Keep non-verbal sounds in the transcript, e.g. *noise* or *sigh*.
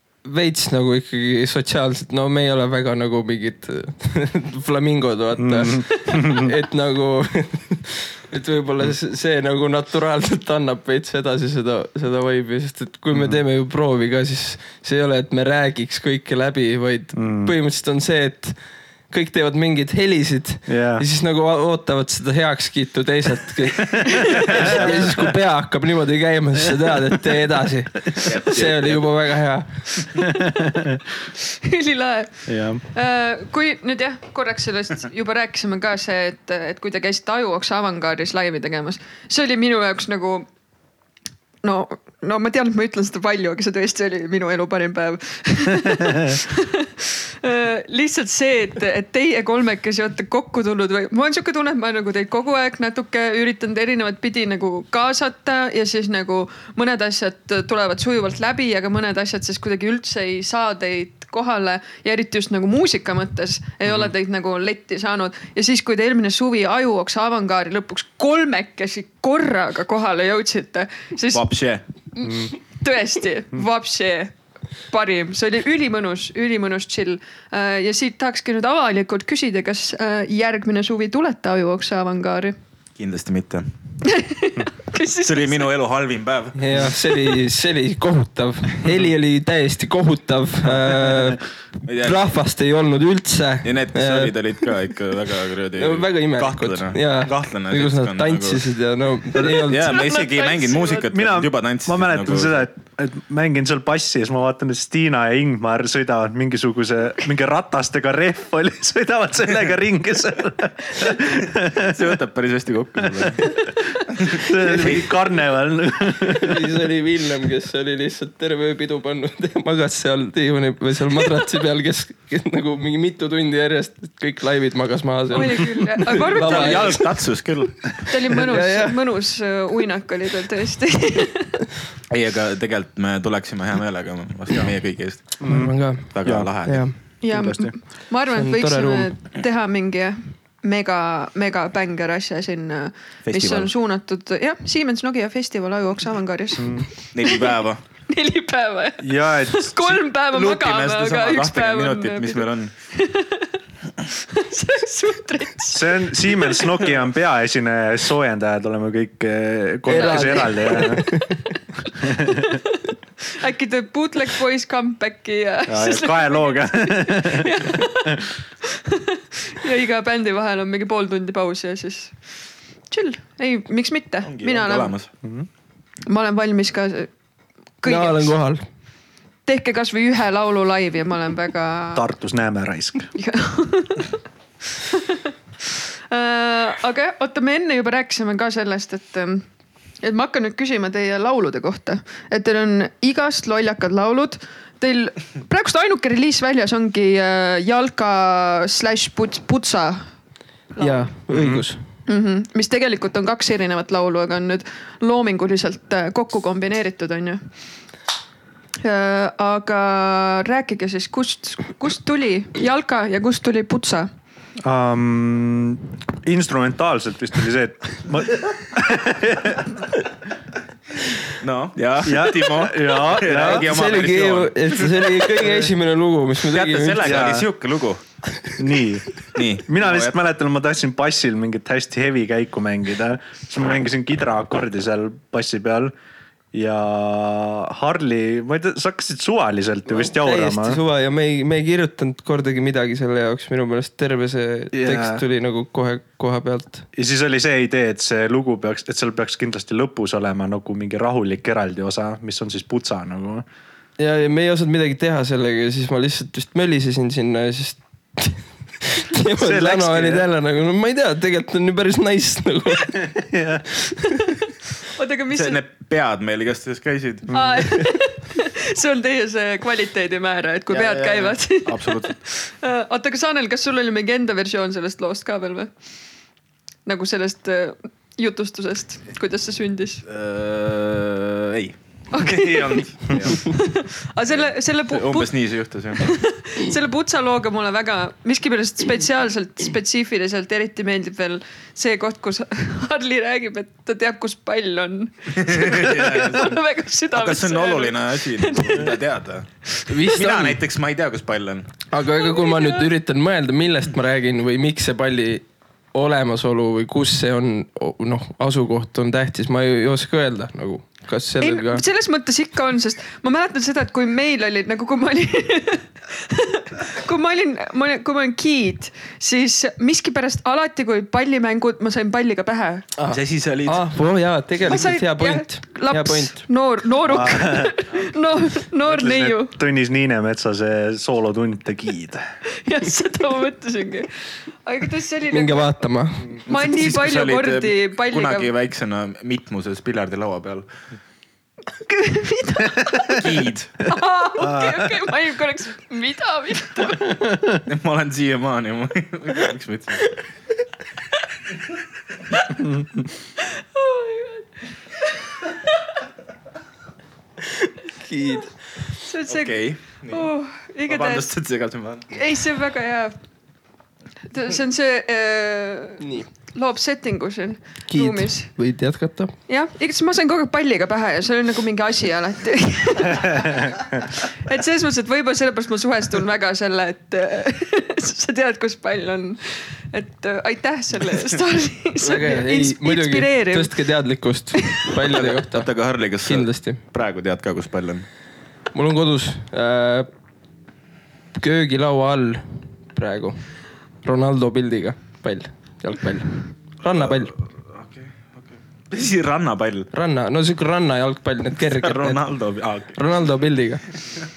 veits nagu ikkagi sotsiaalselt , no me ei ole väga nagu mingid *laughs* flamingod , vaata . et nagu , *laughs* et võib-olla s- see nagu naturaalselt annab veits edasi seda , seda vibe'i , sest et kui me teeme ju proovi ka , siis see ei ole , et me räägiks kõike läbi , vaid Mm. põhimõtteliselt on see , et kõik teevad mingeid helisid Jaa. ja siis nagu o- ootavad seda heakskiitu teiselt . ja siis , kui pea hakkab niimoodi käima , siis sa tead , et tee edasi . see oli juba väga hea . ülilae . jah . Äh, kui nüüd jah , korraks sellest juba rääkisime ka see , et , et kui te käisite Ajuoksa avangaaris laivi tegemas , see oli minu jaoks nagu no , no ma tean , et ma ütlen seda palju , aga see tõesti oli minu elu parim päev . lihtsalt see , et , et teie kolmekesi olete kokku tulnud või mul on sihuke tunne , et ma nagu teid kogu aeg natuke üritanud erinevat pidi nagu kaasata ja siis nagu mõned asjad tulevad sujuvalt läbi , aga mõned asjad siis kuidagi üldse ei saa teid kohale ja eriti just nagu muusika mõttes ei ole teid nagu letti saanud ja siis , kui te eelmine suvi Ajuoksa avangaari lõpuks kolmekesi korraga kohale jõudsite , siis Vapše . tõesti , vapsi parim , see oli ülimõnus , ülimõnus chill . ja siit tahakski nüüd avalikult küsida , kas äh, järgmine suvi tulete Ajuoksa avangaari ? kindlasti mitte . kes siis see oli minu elu halvim päev . jah , see oli , see oli kohutav , heli oli täiesti kohutav . ei tea. rahvast ei olnud üldse . ja need , kes olid , olid ka ikka väga kuradi . väga imelikud ja kahtlane . kahtlane . nagu. kus nad tantsisid ja no ei ja olnud . me isegi ei mänginud muusikat , mina nad , juba tantsisid . ma mäletan nagu... seda , et , et mängin seal bassi ja siis ma vaatan , et Stiina ja Ingmar sõidavad mingisuguse , mingi ratastega rehv oli , *laughs* sõidavad sellega ringi seal . *laughs* see võtab päris hästi kokku . see oli mingi *laughs* karneval . siis oli Villem , kes oli lihtsalt terve öö pidu *laughs* pannud ja magas seal diivani või seal madratsi peal , kes kes nagu mingi mitu tundi järjest kõik laivid magas maha oli seal . küll , aga ma arvan , et ta Lava- oli , jalg tatsus küll . ta oli mõnus Ja, ja. , mõnus äh, uinak oli tal tõesti . ei , aga tegelikult me tuleksime hea meelega vastu meie kõigi eest . ma arvan ka väga lahe jah ., ja Kindlasti. m- ma arvan , et See on tore võiksime teha mingi mega , mega bängar asja sinna , mis Festival. on suunatud jah , Siemens Nokia festival Ajuoksa avangaaris mm. . neli päeva . *laughs* neli päeva jah ja *laughs* et kolm päeva magame , aga üks päev on . nagu- minutit , mis meil on . see on suht rets . see on Siemens Nokia on peaesineja ja soojendajad oleme kõik eh, kolmekesi Eraldi. eraldi ja äkki teeb Bootleg Boys comeback'i ja, ja- ja kahe looga . *laughs* ja iga bändi vahel on mingi pool tundi pausi ja siis chill . ei , miks mitte , mina olen , ma olen valmis ka mina olen kõigeks . kohal . tehke kasvõi ühe laulu laivi ja ma olen väga . Tartus näeme raisk . Äh, aga jah , oota , me enne juba rääkisime ka sellest , et , et ma hakkan nüüd küsima teie laulude kohta , et teil on igast lollakad laulud . Teil praegust ainuke reliis väljas ongi äh, Jalka slaš Puts- Putsa jaa , õigus . mm , -hmm, mis tegelikult on kaks erinevat laulu , aga on nüüd loominguliselt äh, kokku kombineeritud , onju . aga rääkige siis , kust , kust tuli Jalka ja kust tuli Putsa ? um, . instrumentaalselt vist oli see , et ma no ja, ja , Timo . ja , ja Räägi oma see oligi , versioon. see oli kõige esimene lugu , mis me teate , tegime . sellega Jaa. oli sihuke lugu . nii . nii . mina lihtsalt . mäletan , ma tahtsin bassil mingit hästi heavy käiku mängida , siis ma mängisin kidraakordi seal bassi peal ja Harli , ma ei tea , sa hakkasid suvaliselt ju vist jaurama täiesti . suva ja me ei , me ei kirjutanud kordagi midagi selle jaoks , minu meelest terve see Jaa. tekst tuli nagu kohe koha pealt . ja siis oli see idee , et see lugu peaks , et seal peaks kindlasti lõpus olema nagu mingi rahulik eraldi osa , mis on siis putsa nagu . *laughs* ja , ja me ei osanud midagi teha sellega ja siis ma lihtsalt vist mölisesin sinna ja *laughs* siis . See Lano läkski, oli jah. jälle nagu , no ma ei tea , tegelikult on ju päris nice *laughs* nagu . oota , aga mis Need pead meil igastahes käisid . Aa, *laughs* see on teie see kvaliteedimäär , et kui pead käivad . *laughs* absoluutselt . oota , aga Sanel , kas sul oli mingi enda versioon sellest loost ka veel või ? nagu sellest äh, jutustusest , kuidas see sündis ? ei , okei , ei olnud . aga Ah, selle , selle pu- pu- umbes nii see juhtus *laughs* jah . selle putsalooga mulle väga miskipärast spetsiaalselt , spetsiifiliselt eriti meeldib veel see koht , kus Harli räägib , et ta teab , kus pall on . mulle väga südames . kas see on oluline ? asi , mida teada ? vist mina on , näiteks , ma ei tea , kus pall on . aga ega kui ma nüüd üritan mõelda , millest ma räägin või miks see palli olemasolu või kus see on , noh , asukoht on tähtis , ma ei, ei oska öelda nagu , kas ei sellel , ka . selles mõttes ikka on , sest ma mäletan seda , et kui meil oli nagu , kui ma olin *laughs* kui ma olin , ma olin , kui ma olin kid , siis miskipärast alati , kui pallimängud , ma sain palliga pähe . Ah. mis asi see oli ? ah, . oo jaa , ma tegelikult sain hea point , hea laps point ., noor , nooruk , *laughs* noor , noor neiu . Tõnis Niinemetsa see soolotund Tegid . *laughs* jah , seda ma mõtlesingi . aga kuidas see oli minge nagu , vaatama . ma nii palju kordi palliga . äh, ähm, kunagi väiksena mitmuses piljardilaua peal . *laughs* *laughs* mida , *laughs* giid . okei , okei , ma olin korraks , mida , mida . ma olen siiamaani , ma ei tea , miks ma ütlesin . giid . see on see , okei . igatahes vabandust ,, et segasin vahele . ei , see on väga hea . see on see äh, , nii , loob setting'u siin giid ruumis ., võid jätkata . jah , igatahes ma sain kogu aeg palliga pähe ja see oli nagu mingi asi *laughs* alati . et selles mõttes , et võib-olla sellepärast ma suhestun väga selle , et äh, *laughs* sa tead , kus pall on . et äh, aitäh *laughs* selle eest , Harri . see väga hea , on ei ins- muidugi , inspireeriv . tõstke teadlikkust pallide oota , kohta , aga Harli , kas sa kindlasti . praegu tead ka , kus pall on ? *laughs* mul on kodus äh, köögilaua all praegu Ronaldo pildiga pall , jalgpall , rannapall , okei , okei . mis asi rannapall ? ranna , no siuke rannajalgpall , need kerged , need Ronaldo , aa okei , Ronaldo pildiga ,